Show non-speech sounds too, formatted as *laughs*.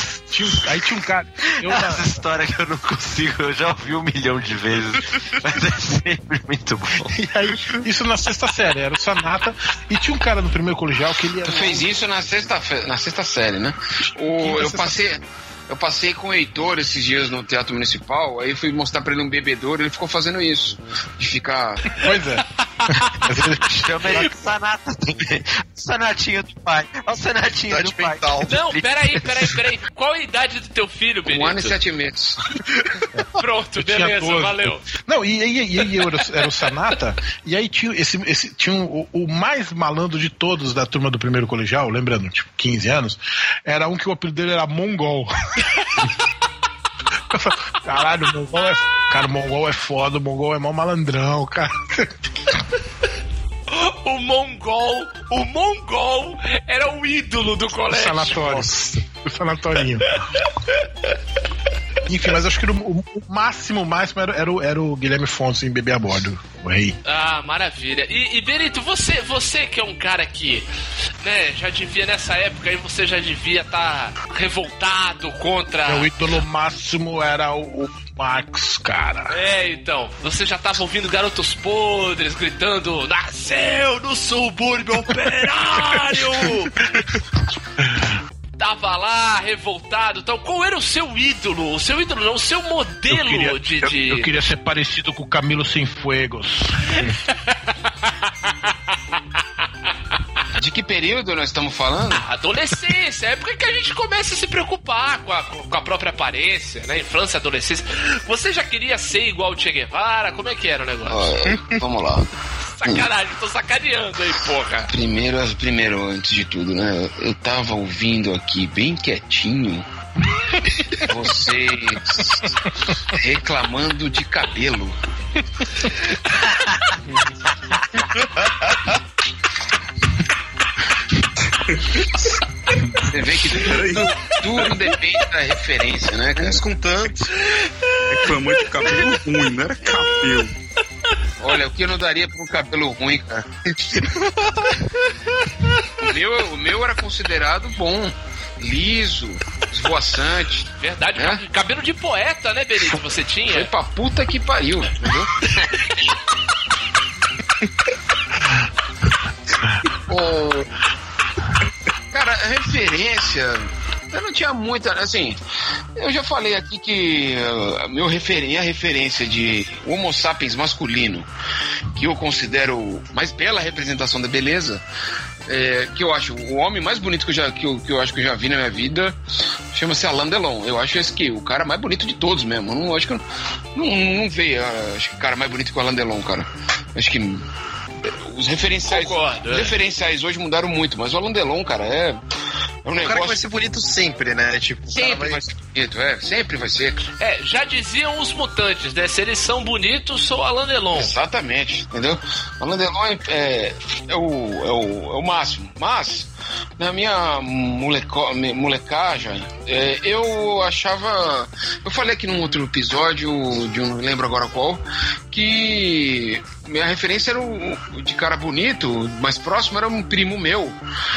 Tinha um- aí tinha um cara. Eu, na- Essa história que eu não consigo, eu já ouvi um milhão de vezes. Mas é sempre muito bom. *laughs* e aí, isso na sexta série, era o Sanata, e tinha um cara no primeiro colegial que ele era. Tu fez isso na sexta, na sexta série, né? O, eu passei. Eu passei com o Heitor esses dias no Teatro Municipal, aí fui mostrar pra ele um bebedouro, ele ficou fazendo isso. De ficar. Pois é. Chama ele de Sanata também. Sanatinho do pai. Olha o Sanatinho Idade do pai. mental. Não, peraí, peraí, peraí. Qual a idade do teu filho, Um ano e Benito? sete meses. Pronto, beleza, 12. valeu. Não, e aí e, eu era, era o Sanata, e aí tinha, esse, esse, tinha um, o, o mais malandro de todos da turma do primeiro colegial, lembrando, tipo, 15 anos, era um que o apelido dele era Mongol. *laughs* Caralho, o Mongol é. Cara, o Mongol é foda, o Mongol é mó malandrão, cara. *laughs* O Mongol, o Mongol era o ídolo do colégio. Sanatório. O sanatorinho. *laughs* Enfim, mas acho que o, o- máximo, o máximo era, era, o, era o Guilherme Fontes em Bebê a Bordo, o rei. Ah, maravilha. E, e Benito, você, você que é um cara que, né, já devia nessa época aí você já devia estar revoltado contra. Meu ídolo máximo era o, o Max, cara. É, então, você já tava ouvindo garotos podres gritando: Nasceu no subúrbio operário! *laughs* Tava lá, revoltado. Então, qual era o seu ídolo? O seu ídolo não, o seu modelo Eu queria, de. eu- de- eu queria ser parecido com o Camilo Cienfuegos. De que período nós estamos falando? Adolescência, é época que a gente começa a se preocupar com a, com a própria aparência, né? Infância, adolescência. Você já queria ser igual o Che Guevara? Como é que era o negócio? Vamos lá. Sacanagem, tô sacaneando aí, porra. Primeiro, primeiro, antes de tudo, né? Eu tava ouvindo aqui bem quietinho *laughs* vocês reclamando de cabelo. Você vê que tudo, tudo depende da referência, né, cara? Uns com tanto. Reclamou de cabelo ruim, não era cabelo. Olha, o que eu não daria por um cabelo ruim, cara? *laughs* o, meu, o meu era considerado bom, liso, esvoaçante. Verdade, É? cabelo de poeta, né, Benito? Você Foi tinha? pra puta que pariu, entendeu? *laughs* Ô, Cara, a referência. Eu não tinha muita. Assim, eu já falei aqui que a meu referen minha referência de Homo sapiens masculino, que eu considero mais bela representação da beleza, é, que eu acho o homem mais bonito que eu, já, que, eu, que eu acho que eu já vi na minha vida, chama-se Alain Delon. Eu acho esse que o cara mais bonito de todos mesmo. Eu não acho que eu não, não, não veio, ah, acho que o cara mais bonito que o Alain Delon, cara. Acho que eh, os referenciais, Concordo, os é. referenciais hoje mudaram muito, mas o Alain Delon, cara, é, é um O cara que negócio vai ser bonito sempre, né? Tipo, o cara sempre vai- vai ser bonito, é, sempre vai ser. É, já diziam os mutantes, né? Se eles são bonitos, sou Alain Delon. Exatamente, entendeu? Alain Delon é, é, é o, é, o, é o máximo. Mas, na minha moleco, molecagem, é, eu achava. Eu falei aqui num outro episódio, de um, não lembro agora qual, que minha referência era o, o de cara bonito, mais próximo era um primo meu.